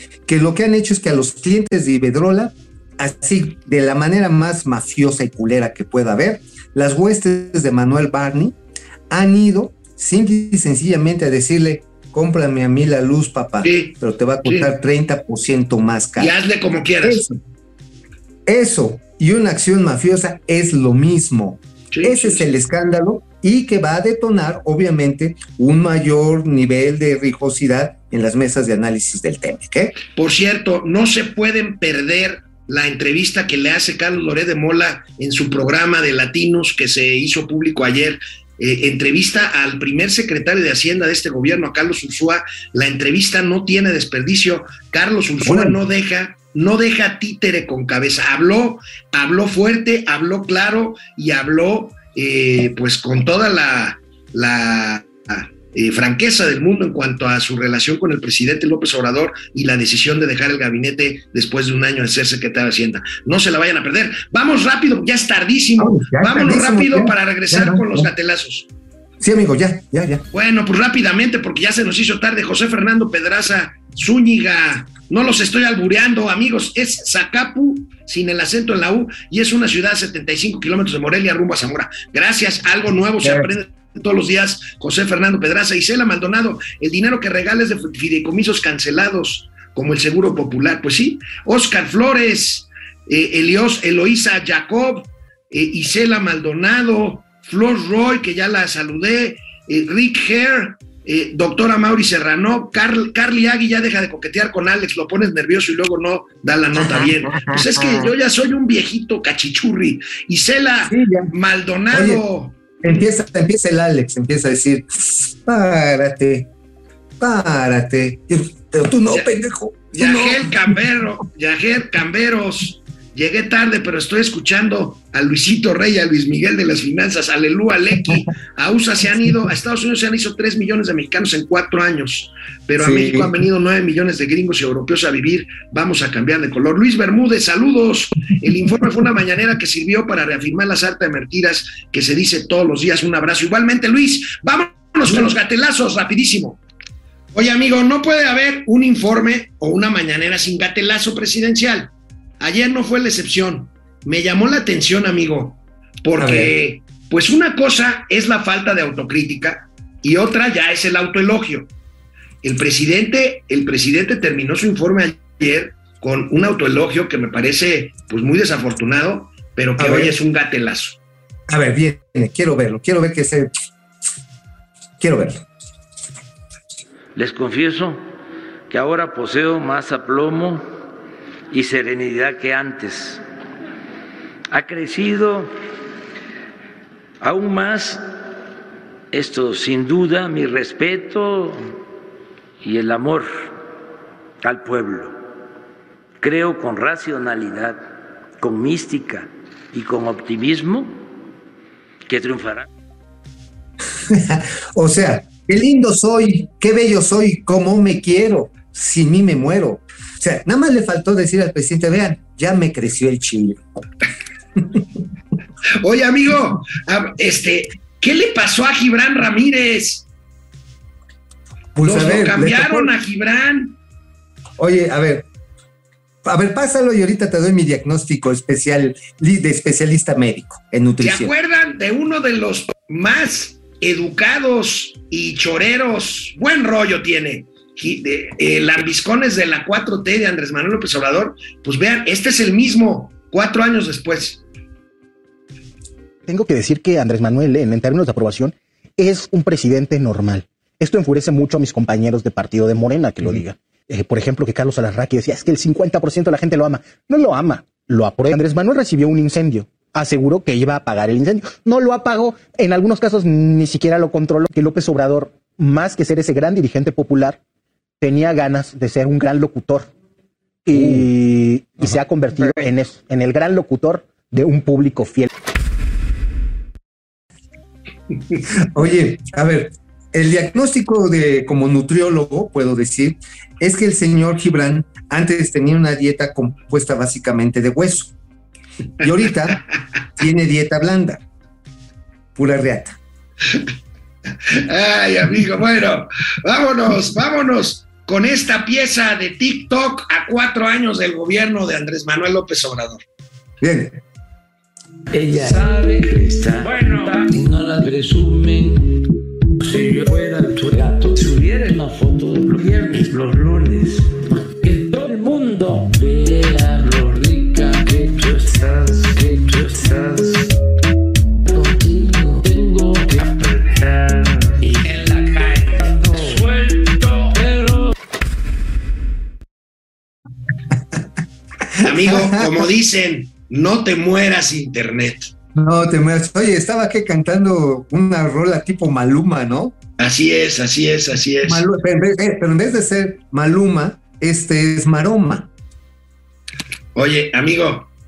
que lo que han hecho es que a los clientes de Iberdrola, así de la manera más mafiosa y culera que pueda haber, las huestes de Manuel Barney han ido simple y sencillamente a decirle, cómprame a mí la luz, papá, Sí, pero te va a costar 30% más caro. y hazle como quieras. Eso, eso y una acción mafiosa es lo mismo. Sí, Ese es el escándalo y que va a detonar, obviamente, un mayor nivel de rijosidad en las mesas de análisis del tema. Por cierto, no se pueden perder la entrevista que le hace Carlos Loré de Mola en su programa de Latinos que se hizo público ayer. Eh, entrevista al primer secretario de Hacienda de este gobierno, a Carlos Ursúa. La entrevista no tiene desperdicio. Carlos Ursúa no deja, no deja títere con cabeza. Habló, habló fuerte, habló claro y habló eh, pues con toda la, la eh, franqueza del mundo en cuanto a su relación con el presidente López Obrador y la decisión de dejar el gabinete después de un año de ser secretario de Hacienda. No se la vayan a perder. Vamos rápido, ya es tardísimo. Ya Vámonos tardísimo, rápido ya. para regresar Ya, con los gatelazos. Sí, amigo, ya, ya, ya. Bueno, pues rápidamente, porque ya se nos hizo tarde. José Fernando Pedraza Zúñiga, no los estoy albureando, amigos, es Zacapu, sin el acento en la U, y es una ciudad a 75 kilómetros de Morelia, rumbo a Zamora. Gracias, algo nuevo se aprende todos los días. José Fernando Pedraza, Isela Maldonado, el dinero que regales de fideicomisos cancelados, como el Seguro Popular, pues sí. Oscar Flores, eh, Elios, Eloísa Jacob, eh, Isela Maldonado, Flor Roy, que ya la saludé, eh, Rick Hare, eh, doctora Mauri Serrano, Carl, Carly Agui ya deja de coquetear con Alex, lo pones nervioso y luego no da la nota bien. Pues es que yo ya soy un viejito cachichurri. Isela Sí. Maldonado, Empieza, empieza el Alex, empieza a decir, párate, párate. Pero tú no, Ya- pendejo. tú no. Cambero, Yagel Camberos. Llegué tarde, pero estoy escuchando a Luisito Rey, a Luis Miguel de las Finanzas, a Lelú, a Lecky, a USA se han ido, a Estados Unidos se han ido 3 millones de mexicanos en cuatro años, pero a. México han venido 9 millones de gringos y europeos a vivir. Vamos a cambiar de color. Luis Bermúdez, saludos. El informe fue una mañanera que sirvió para reafirmar la sarta de mentiras que se dice todos los días. Un abrazo. Igualmente, Luis, vámonos con los gatelazos, rapidísimo. Oye, amigo, no puede haber un informe o una mañanera sin gatelazo presidencial. Ayer no fue la excepción. Me llamó la atención, amigo, porque pues una cosa es la falta de autocrítica y otra ya es el autoelogio. El presidente, el presidente terminó su informe ayer con un autoelogio que me parece pues muy desafortunado, pero que A hoy ver. es un gatelazo. A ver, bien, quiero verlo, quiero ver que se. Quiero verlo. Les confieso que ahora poseo más aplomo y serenidad que antes. Ha crecido aún más esto, sin duda, mi respeto y el amor al pueblo. Creo con racionalidad, con mística y con optimismo que triunfará. O sea, qué lindo soy, qué bello soy, cómo me quiero, sin mí me muero. O sea, nada más le faltó decir al presidente, vean, ya me creció el chile. Oye, amigo, este, ¿qué le pasó a Gibran Ramírez? Pues Los a ver, lo cambiaron tocó- a Gibran. Oye, a ver, a ver, pásalo y ahorita te doy mi diagnóstico especial de especialista médico en ¿Se nutrición. acuerdan de uno de los más educados y choreros? Buen rollo tiene. De- eh, lambiscones de la 4T de Andrés Manuel López Obrador. Pues vean, este es el mismo, cuatro años después. Tengo que decir que Andrés Manuel, en, en términos de aprobación, es un presidente normal. Esto enfurece mucho a mis compañeros de partido de Morena que lo digan. Eh, por ejemplo, que Carlos Alarraqui decía, es que el 50% de la gente lo ama. No lo ama, lo aprueba. Andrés Manuel recibió un incendio. Aseguró que iba a apagar el incendio. No lo apagó. En algunos casos ni siquiera lo controló. Que López Obrador, más que ser ese gran dirigente popular, tenía ganas de ser un gran locutor. Y, y se ha convertido en eso, en el gran locutor de un público fiel. Oye, a ver, el diagnóstico de como nutriólogo, puedo decir, es que el señor Gibran antes tenía una dieta compuesta básicamente de hueso. Y ahorita tiene dieta blanda, pura reata. Ay, amigo, bueno, vámonos, vámonos con esta pieza de TikTok a cuatro años del gobierno de Andrés Manuel López Obrador. Bien, Ella sabe que está bueno y no la presumen. Si yo fuera tu gato, subiera una foto los viernes, los lunes, que todo el mundo vea Amigo, como dicen, no te mueras internet. No, te mueras. Oye, estaba aquí cantando una rola tipo Maluma, ¿no? Así es, así es, así es. Malu- pero, en vez- eh, pero en vez de ser Maluma, este es Maroma. Oye, amigo,